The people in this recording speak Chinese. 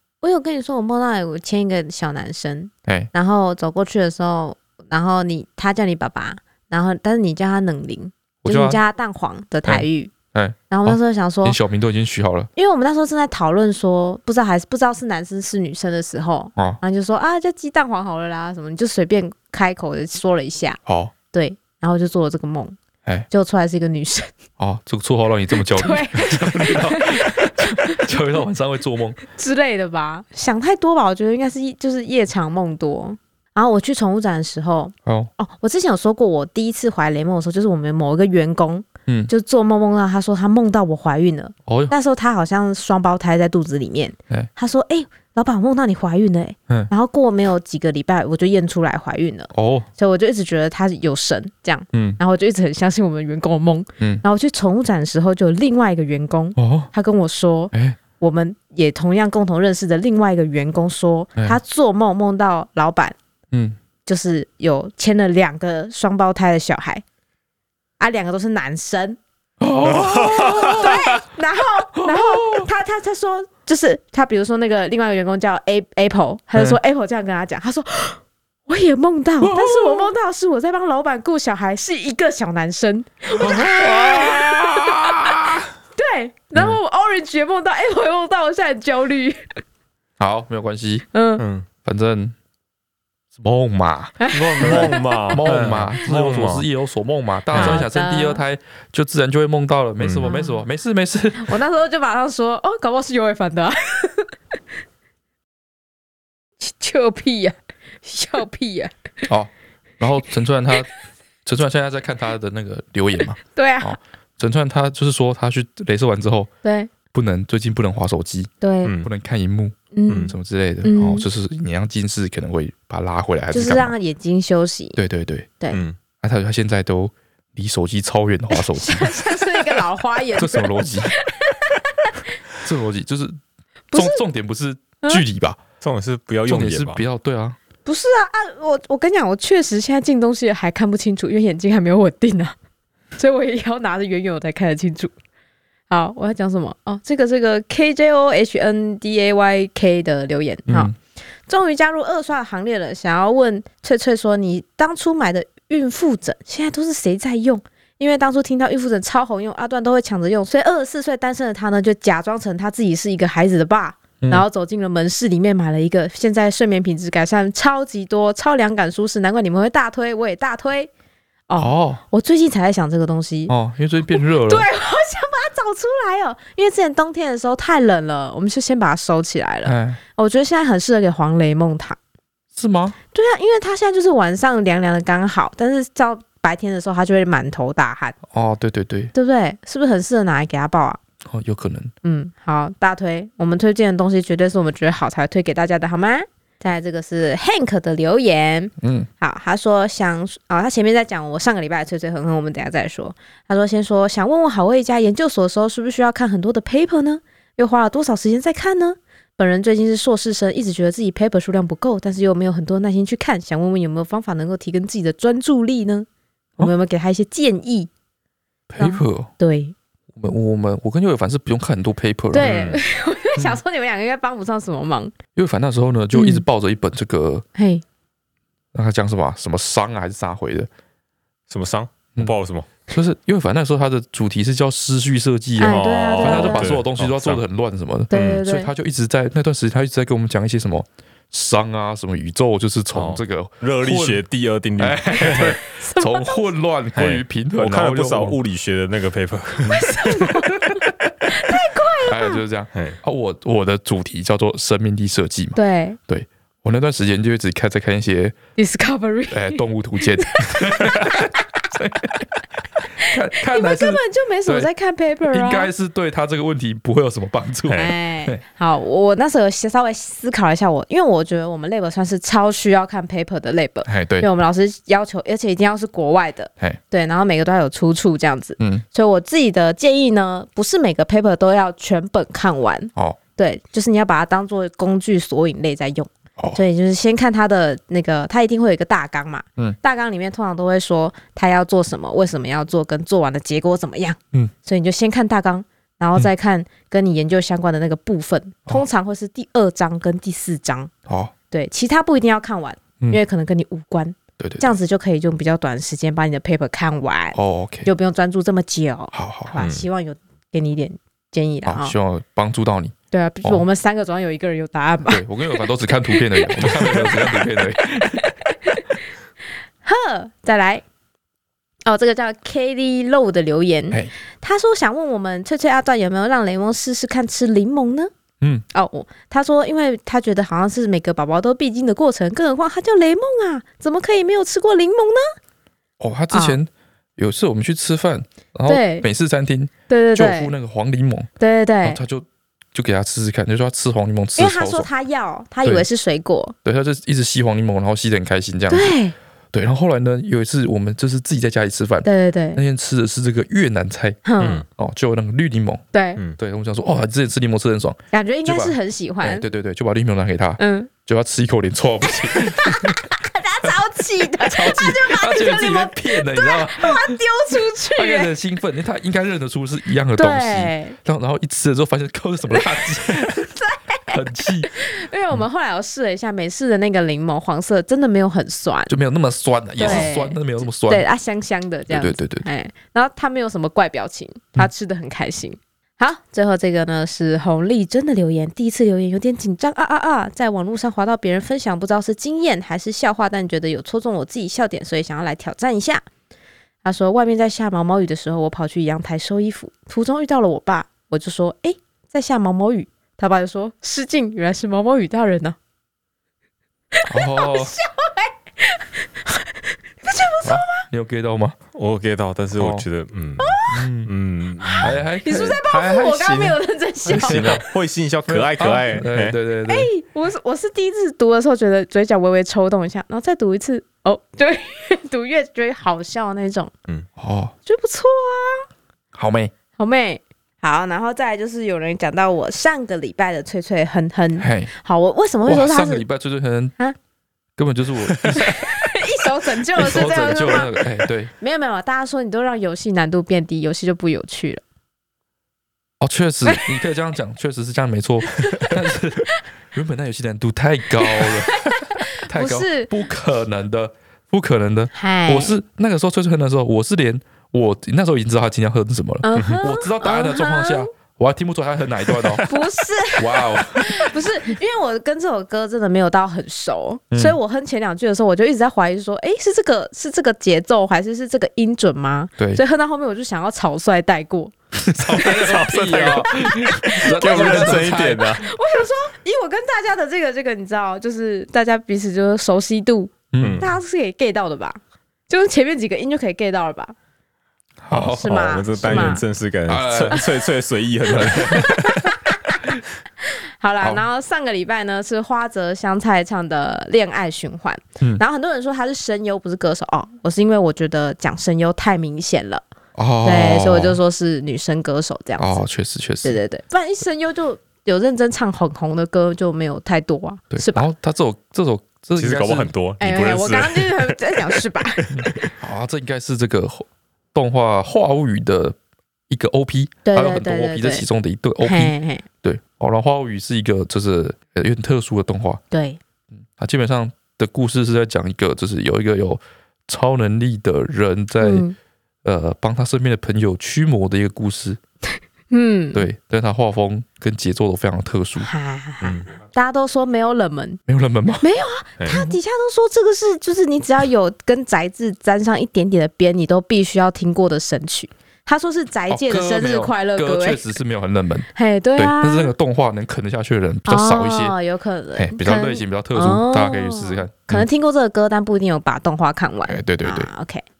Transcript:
我有跟你说，我梦到我牵一个小男生，哎、然后走过去的时候，然后你他叫你爸爸，然后但是你叫他冷凝，我就是叫你叫她他蛋黄的台语。哎哎然后我那时候想说，连小名都已经取好了因为我们那时候正在讨论说，不知道还是不知道是男生是女生的时候，啊，然后就说啊叫鸡蛋黄好了啦，什么你就随便开口的说了一下，好对，然后就做了这个梦，哎结果出来是一个女生， 啊，这个绰号让你这 么焦虑，对焦虑到晚上会做梦。之类的吧，想太多吧，我觉得应该是就是夜长梦多。然后我去宠物展的时候，哦，哦，我之前有说过，我第一次怀雷梦的时候，就是我们某一个员工，嗯就做梦梦到他说他梦到我怀孕了，哦哟，那时候他好像双胞胎在肚子里面哎，他说：“哎、老板，我梦到你怀孕了、欸。”嗯然后过没有几个礼拜，我就验出来怀孕了，哦，所以我就一直觉得他有神这样，嗯，然后我就一直很相信我们员工的梦。嗯然后我去宠物展的时候，就有另外一个员工，哦，他跟我说，哎、我们也同样共同认识的另外一个员工说，哎他做梦梦到老板 嗯，就是有牵了两个双胞胎的小孩，啊，两个都是男生。 对，然后然后他他他说，就是他比如说那个另外一个员工叫 A Apple，他就说 Apple 这样跟他讲，他说。我也梦到，但是我梦到的是我在帮老板顾小孩，是一个小男生。对，然后 Orange 也梦到，Apple 也梦到，我现在很焦虑。好，没有关系，嗯，嗯，反正是梦 嘛。梦梦嘛，梦嘛，嗯日有所思，夜有所梦嘛。大专想生第二胎，就自然就会梦到了，没什么，嗯没什么，没事，没事。 我那时候就马上说，哦，搞不好是尤伟凡的、啊， 笑屁呀、笑屁呀、哦，然后陈川他， 陈川现在在看他的那个留言 嘛。对啊，好陈川他就是说，他去镭射完之后，对不能最近不能划手机，对，嗯不能看荧幕，嗯，什么之类的。嗯哦，就是你让近视可能会把他拉回来，还就是是干嘛？让眼睛休息，对对对，嗯，啊，他他现在都离手机超远的划手机，像是一个老花 眼这什么逻辑？ 这种逻辑就是不重是嗯重点不是距离吧？重点是不要重用点是眼吧不，要对啊。不是啊啊！我我跟你讲，我确实现在进东西还看不清楚，因为眼睛还没有稳定啊， 所以我也要拿着远远我才看得清楚。好，我要讲什么？哦，这个这个 K J O H N D A Y K 的留言，好，嗯，终于加入二刷的行列了，想要问翠翠说，你当初买的孕妇枕现在都是谁在用？因为当初听到孕妇枕超红用，阿段都会抢着用，所以二十四岁单身的他呢，就假装成他自己是一个孩子的爸，嗯然后走进了门市里面买了一个，现在睡眠品质改善超级多，超凉感舒适，难怪你们会大推，我也大推。哦我最近才在想这个东西，哦，因为最近变热了。 对，我想把它找出来哦，因为之前冬天的时候太冷了，我们就先把它收起来了。哎，我觉得现在很适合给黄雷梦躺。是吗？对啊，因为他现在就是晚上凉凉的刚好，但是到白天的时候他就会满头大汗，哦，对对对，对不对？是不是很适合拿来给他抱啊？嗯哦，有可能。嗯，好，大推，我们推荐的东西绝对是我们觉得好才推给大家的，好吗？再来这个是 Hank 的留言，嗯，好，他说想哦，他前面在讲我上个礼拜的吹吹哼哼，我们等一下再说。他说先说想问问好味一家研究所的时候，是不是需要看很多的 paper 呢？又花了多少时间在看呢？本人最近是硕士生，一直觉得自己 paper 数量不够，但是又没有很多耐心去看，想问问有没有方法能够提高自己的专注力呢？我们有没有给他一些建议？然后 paper，对我们我们我跟尤伟凡是不用看很多 paper，的对，嗯我就 想说你们两个应该帮不上什么忙。尤伟凡那时候呢就一直抱着一本这个，嗯嘿，那他讲什么啊什么伤啊还是啥回的，什么伤？嗯我报了什么？就是尤伟凡那时候他的主题是叫思绪设计哎啊，对哦啊对反啊正他对就啊把所有东西都要做的的。很乱什么的，对对嗯所对以，他就一直在那段时间他一直在跟我们讲一些什么伤啊什么宇宙，就是哦从这个热力学第二定律，哎，对从混乱归于平衡，我看了然后不又少往物理学的那个 paper。还有就是这样哎啊。我我的主题叫做生命力设计嘛，对我那段时间就一直看在看一些，Discovery，哎动物图鉴， 看看来是根本就没什么在看 paper 啊。应该是对他这个问题不会有什么帮助。哎哎对，好，我那时候有稍微思考一下我，因为我觉得我们 lab 算是超需要看 paper 的 lab，哎，因对为，我们老师要求，而且一定要是国外的哎，对，然后每个都要有出处这样子，嗯，所以我自己的建议呢，不是每个 paper 都要全本看完，哦对，就是你要把它当做工具索引类在用，哦，所以就是先看它的那个，它一定会有一个大纲嘛，嗯，大纲里面通常都会说它要做什么，为什么要做，跟做完的结果怎么样，嗯，所以你就先看大纲，然后再看跟你研究相关的那个部分，哦通常会是第二章跟第四章，好，对，其他不一定要看完，嗯因为可能跟你无关，对对，这样样子就可以用比较短的时间把你的 paper 看完，哦，OK，就不用专注这么久，好好好吧？嗯希望有给你一点建议了好，哈希，望帮助到你。对啊，毕竟哦我们三个总要有一个人有答案吧。对我跟尤凡都只看图片而已，我们看没有只看图片而已。呵，再来。哦，这个叫 Katie Low 的留言嘿，他说想问我们翠翠阿段有没有让雷蒙试试看吃柠檬呢？ 嗯，哦，我他说，因为他觉得好像是每个宝宝都必经的过程，更何况他叫雷蒙啊，怎么可以没有吃过柠檬呢？哦，他之前有次我们去吃饭，然后对美式餐厅对对就对附那个黄柠檬，对对然后对，他就就给他吃吃看，就说他吃黄柠檬吃因得为他超说爽，他要，他以为是水果，对，他就一直吸黄柠檬，然后吸的很开心这样对子。对，然后后来呢，有一次我们就是自己在家里吃饭，对对对那，天吃的是这个越南菜哼嗯，，哦，就有那个绿柠檬。对，对，我们想说，哦，之前吃柠檬吃得很爽，感觉应该就把是很喜哎，欢，对对对，就把绿柠檬拿给他， 嗯，就他吃一口脸臭到 不行，他超气的，超级，啊他觉得自己被骗了，你知道吗？丢出去他有欸，点兴奋，因为他应该认得出是一样的东西，对，然后然后一吃了之后发现，靠，这什么垃圾， 很气，因为我们后来我试了一下，美式的那个柠檬黄色真的没有很酸，就没有那么酸了，也对是酸，但是没有那么酸。对，它啊香香的这对样子。对对对，哎，然后他没有什么怪表情，他吃的很开心。好，最后这个呢是洪丽珍的留言，第一次留言有点紧张啊啊啊！在网络上滑到别人分享，不知道是经验还是笑话，但觉得有戳中我自己笑点，所以想要来挑战一下。他说，外面在下毛毛雨的时候，我跑去阳台收衣服，途中遇到了我爸，我就说，哎，在下毛毛雨。他爸就说，失敬，原来是毛毛雨大人呢、 哦，不错吗？啊你有 get 到吗？我有 get 到，但是我哦觉得，嗯嗯，嗯，还还你是不是在报我刚刚没有认真笑还，行啊，会心一笑， 可爱可爱。啊对哎对对对， 我是我是第一次读的时候觉得嘴角微微抽动一下，然后再读一次，哦，就 会读越觉得好笑那种，哦，觉得不错啊，好妹，好妹。好，然后再来就是有人讲到我上个礼拜的脆脆哼 哼。嘿，好，我为什么会哇，说他上是个礼拜就是很啊根本就是 我一手拯救 一了脆手脆拯哼救哼吗？那个，哎，对，没有没有，大家说你都让游戏难度变低，游戏就不有趣了。哦，确实，你可以这样讲，确实是这样没错， 但是原本那游戏难度太高 了，太高不是，不可能的，不可能的。嗨我是那个时候吹吹哼的时候，我是连我那时候已经知道他今天要哼什么了，嗯哼，我知道答案的状况下嗯，我还听不出来他哼哪一段 哦。不是哇哦，不是，因为我跟这首歌真的没有到很熟，嗯所以我哼前两句的时候，我就一直在怀疑说，诶，是这个是这个节奏，还是是这个音准吗？对所，以哼到后面，我就想要草率带过。草哦 莓草屁啊，给我们认真一点啊的，因 为我跟大家的这个这个，你知道，就是大家彼此就是熟悉度，嗯，大家是可以 get 到的吧？就是前面几个音就可以 get 到了吧？好，是哦吗哎我们这单元正式感 是吗脆脆脆随意很很。好啦，好然后上个礼拜呢是花泽香菜唱的《恋爱循环》，嗯然后很多人说他是声优不是歌手哦，我是因为我觉得讲声优太明显了，哦，对，所以我就说是女生歌手这样子。哦，确实确对实，对对，不然一声优就有认真唱很红的歌就没有太多啊，对，是吧然？后他这首这首这其实应该搞不好是很多你哎不哎，认我识刚。刚就是在 讲是吧？啊，这应该是这个动画《话物语》的一个 OP，对还有对很多对对 OP，这对，其中的一对 OP。嘿嘿，对，哦好了，《话物语》是一个就是呃有点特殊的动画，对，它基本上的故事是在讲一个就是有一个有超能力的人在嗯呃帮他身边的朋友驱魔的一个故事。嗯，对，但是他画风跟节奏都非常的特殊，哈哈哈，嗯，大家都说没有冷门，没有人 们吗？他底下都说这个是，就是你只要有跟宅字沾上一点点的边，你都必须要听过的神曲。他说是宅界的哦歌生没日有快乐歌歌，确哎，实是没有很冷门，嘿，对对，啊，但是那个动画能啃得下去的人比较少一些，哦，有可能哎，比较可能类型比较特殊，哦大家可以去试试看。嗯可能听过这个歌，但不一定有把动画看完。哎，对对对，啊，OK。